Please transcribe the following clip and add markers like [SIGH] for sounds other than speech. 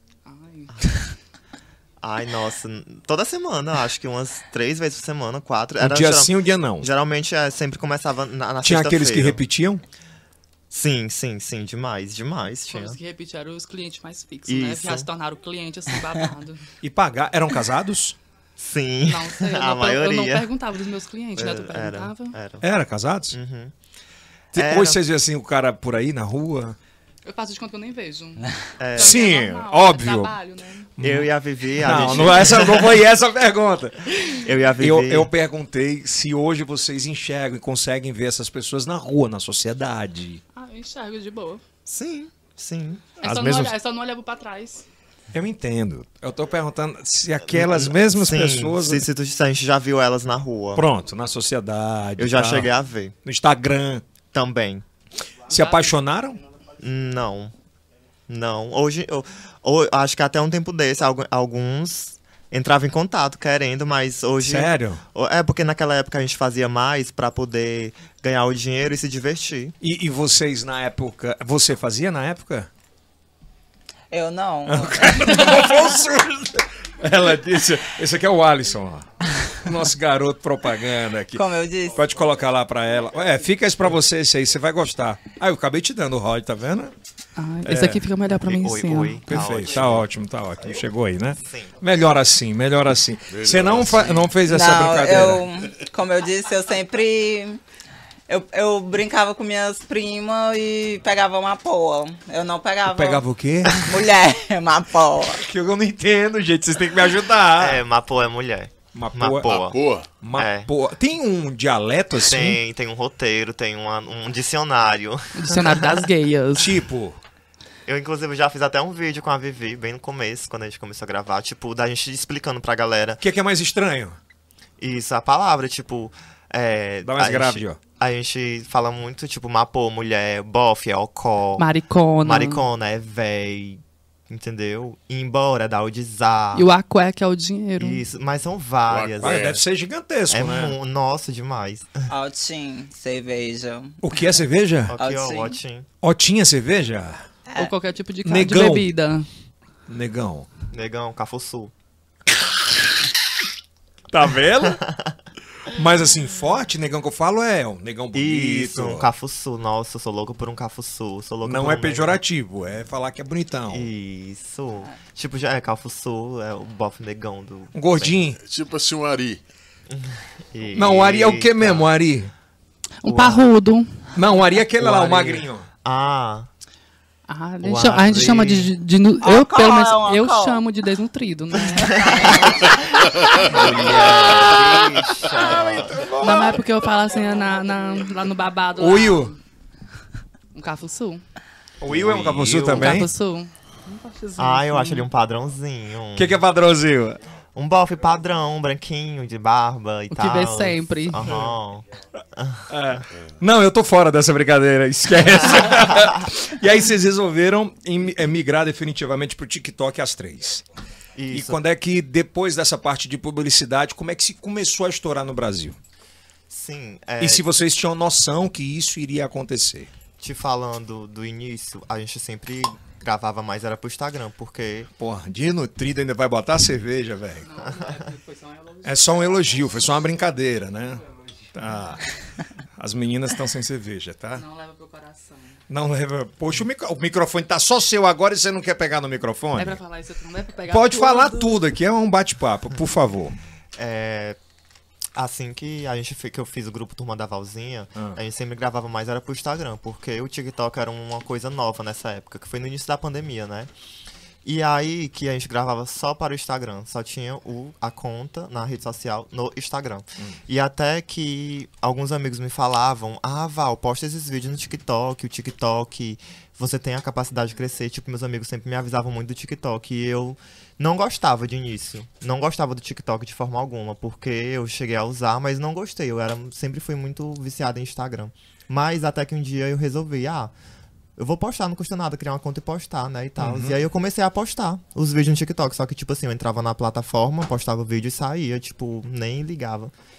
Ai, Ai, nossa. n- Toda semana, acho que umas três vezes por semana, quatro. Um dia sim, um dia não. Geralmente é, sempre começava na, na Tinha aqueles que sexta-feira. repetiam? Sim, sim, sim. Demais, demais. Tinha. Os que repetiram os clientes mais fixos, né? Isso. Que já se tornaram cliente, assim, babado. E pagar. Eram casados? Sim. Não sei, eu, [LAUGHS] a não, per- eu não maioria. É, perguntava dos meus clientes, né? Tu era, perguntava? era. Era casados? Uhum. Era. Depois vocês veem assim o cara por aí na rua. Eu faço de conta que eu nem vejo. É. Pra mim é Sim, normal, óbvio. É trabalho, né? Eu e a Vivi, a Não, gente- não, é essa, não foi essa a pergunta. Eu e a Vivi. Eu, eu perguntei se hoje vocês enxergam e conseguem ver essas pessoas na rua, na sociedade. Ah, eu enxergo de boa. Sim, sim. É As só, mesmas- não olhar, é só não olhar pra trás. Eu entendo. Eu tô perguntando se aquelas mesmas Sim, pessoas. né? Se, se tu- se a gente já viu elas na rua. Pronto, na sociedade. Eu já tá? cheguei a ver. No Instagram. Também. Se apaixonaram? Não. Não. Hoje, eu, eu acho que até um tempo desse, algu- alguns entravam em contato querendo, mas hoje. Sério? É porque naquela época a gente fazia mais pra poder ganhar o dinheiro e se divertir. E, e vocês na época. Você fazia na época? Eu não. Ela disse. Esse aqui é o Alisson, ó. Nosso garoto propaganda aqui. Como eu disse. Pode colocar lá pra ela. É, fica esse pra você, esse aí, você vai gostar. Ah, eu acabei te dando o Rod, tá vendo? É. esse Ah, aqui fica melhor pra mim Oi, oi. Tá Perfeito, ótimo. tá ótimo, tá ótimo. Chegou aí, né? Melhor assim, melhor assim. Você não, fa- não fez essa não, brincadeira? eu, como eu disse, eu sempre. Eu, eu brincava com minhas primas e pegava uma poa. Eu não pegava. Pegava o quê? Mulher, [LAUGHS] uma poa. que eu não entendo, gente. Vocês têm que me ajudar. É, Mapô é mulher. Ah. Mapoa- Mapoa. Boa. Uma é. porra. Tem um dialeto assim? Tem, tem um roteiro, tem uma- um dicionário. [LAUGHS] Dicionário das gayas. Tipo, Eu, inclusive, já fiz até um vídeo com a Vivi, bem no começo, quando a gente começou a gravar, tipo, da gente explicando pra galera o que é, que é mais estranho? isso, a palavra, tipo. É, Dá mais a grave, gente, ó. A gente fala muito, tipo, mapô, mulher, bofe, é ocó, Maricona. maricona, é véi, entendeu? Ir embora, dar o desar. E o aqué que é o dinheiro. Isso, mas são várias. Olha, é. Deve ser gigantesco, É né? mu- nossa, demais. [LAUGHS] Altim, cerveja. O que é cerveja? Aqui, ó, Assim. ótimo. Otinha cerveja? Ou qualquer tipo de, de Negão. bebida. Negão. Negão, Cafuçu. Tá vendo? [LAUGHS] Mas assim, forte, negão que eu falo é um negão bonito. Isso, um cafuçu. Nossa, eu sou louco por um cafuçu. Sou louco Não por é um pejorativo, é falar que é bonitão. Isso. Tipo, já é Calfuçu, é o bofe negão do. Um gordinho. Tipo assim, um Ari. E- Não, o Ari é o que mesmo, o Ari? Um parrudo. Não, o Ari é aquele O lá, o Ari. magrinho. Ah, Ah, a O gente, chama, a gente Ari. chama de. de- de nu- eu, Alcool, pelo menos, é um eu alcool. chamo de desnutrido, né? bicha. Não, mas [LAUGHS] é porque eu falo assim na, na- lá no babado. O lá. Will. Um cafuçu. O Will é um capuçu Will. Um também. cafuçu. ah, eu acho ele um padrãozinho. O que, que é padrãozinho? Um bofe padrão, branquinho, de barba e O que tal. vê sempre. Aham. Não, eu tô fora dessa brincadeira, esquece. [LAUGHS] e aí vocês resolveram em- eh, migrar definitivamente pro TikTok às três. E Isso. quando é que, depois dessa parte de publicidade, como é que se começou a estourar no Brasil? Sim, é, E se vocês tinham noção que isso iria acontecer? te falando do início, a gente sempre gravava mais era pro Instagram, porque Porra, de nutrido ainda vai botar cerveja, velho. Foi só um elogio. É só um elogio, foi só uma brincadeira, né? [LAUGHS] Tá. As meninas estão sem cerveja, tá? Não leva pro coração. Não leva. Poxa, o, micro- o microfone tá só seu agora e você não quer pegar no Não microfone? é pra falar isso, não é pra pegar Pode tudo. falar tudo aqui, é um bate-papo, por favor. é, assim que a gente fe- que eu fiz o grupo Turma da Valzinha, a gente sempre gravava mais era pro Instagram, porque o TikTok era uma coisa nova nessa época, que foi no início da pandemia, né? E aí que a gente gravava só para o Instagram, só tinha o, a conta na rede social no Instagram. E até que alguns amigos me falavam, ah, Val, posta esses vídeos no TikTok, o TikTok, você tem a capacidade de crescer. Tipo, meus amigos sempre me avisavam muito do TikTok e eu não gostava de início. Não gostava do TikTok de forma alguma, porque eu cheguei a usar, mas não gostei. Eu era, sempre fui muito viciado em Instagram. Mas até que um dia eu resolvi, ah, eu vou postar, não custa nada criar uma conta e postar, né? E tal. Uhum. E aí eu comecei a postar os vídeos no TikTok. Só que, tipo assim, eu entrava na plataforma, postava o vídeo e saía, tipo, nem ligava.